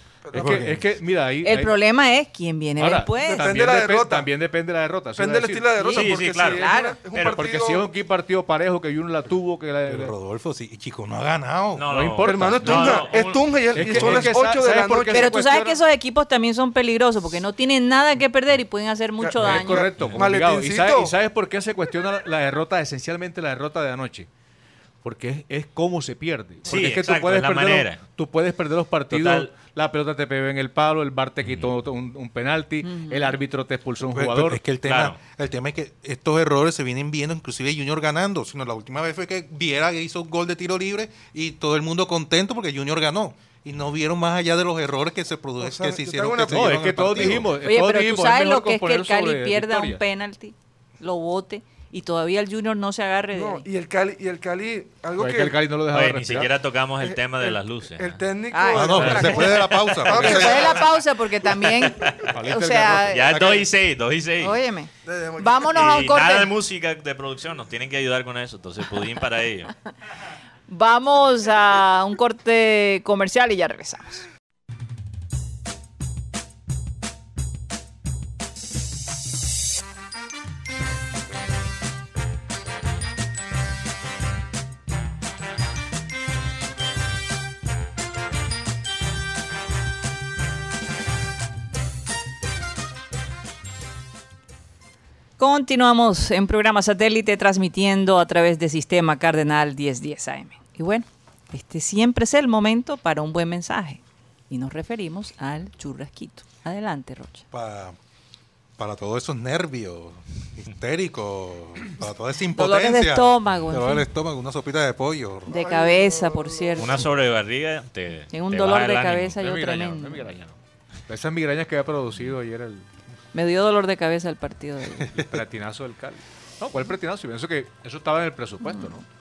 Es porque- que, es que, mira, ahí... El ahí- problema es quién viene Ahora, después. Depende también, de la derrota. también depende de la derrota. Depende del estilo de derrota. Sí, sí, porque claro. si es Claro. una- es un Pero partido... Porque si es un partido parejo que uno la tuvo, que la, Pero Rodolfo, sí, Chico no ha ganado. No, no importa. Hermano, es Tunja. no, es un- Tunja y, es- que- son las que 8 de ¿sabes la noche. Pero tú sabes que esos equipos también son peligrosos porque no tienen nada que perder y pueden hacer mucho daño. correcto. ¿Y sabes, y sabes por qué se cuestiona la derrota, esencialmente la derrota de anoche? Porque es, es cómo se pierde. Porque Sí, es que exacto, tú puedes, es la perder manera. Los, tú puedes perder los partidos, Total. la pelota te pegó en el palo, el bar te quitó un, un penalti, el árbitro te expulsó un Pero- jugador. pero es que el tema, Claro. el tema es que estos errores se vienen viendo, inclusive Junior ganando. Sino la última vez fue que Viera que hizo un gol de tiro libre y todo el mundo contento porque Junior ganó. Y no vieron más allá de los errores que se produjeron, O sea, que se hicieron. una- que no, es que todos dijimos, Oye, todos pero tú dijimos, sabes es mejor lo que es que el Cali pierda un penalti, lo bote y todavía el Junior no se agarre de No, ahí. y el Cali, y el Cali, algo Pues es que, el Cali no lo dejaba Oye, ni siquiera tocamos el eh, tema de el- las luces. El ¿eh? técnico. Ah, no, puede de la pausa. Ah. Se se- puede la pausa porque también, o sea, Ya es 2 y 6, 2 y 6. óyeme, vámonos a un y nada de corte. música de producción, nos tienen que ayudar con eso. Entonces, pudín para ellos. Vamos a un corte comercial y ya regresamos. Continuamos en programa satélite transmitiendo a través de Sistema Cardenal 1010 AM. Y bueno, este siempre es el momento para un buen mensaje. Y nos referimos al churrasquito. Adelante, Rocha. pa- para todos esos nervios histéricos, para toda esa Dolores impotencia. de estómago, en Dolores de fin. estómago, una sopita de pollo. De cabeza, por cierto. Una sobrebarriga te. Tengo un te dolor baja de cabeza yo tremendo. Esas migrañas que había producido ayer el, Me dio dolor de cabeza el partido de el pretinazo del Cali. No, ¿cuál pretinazo? Yo pienso que eso estaba en el presupuesto, ¿no?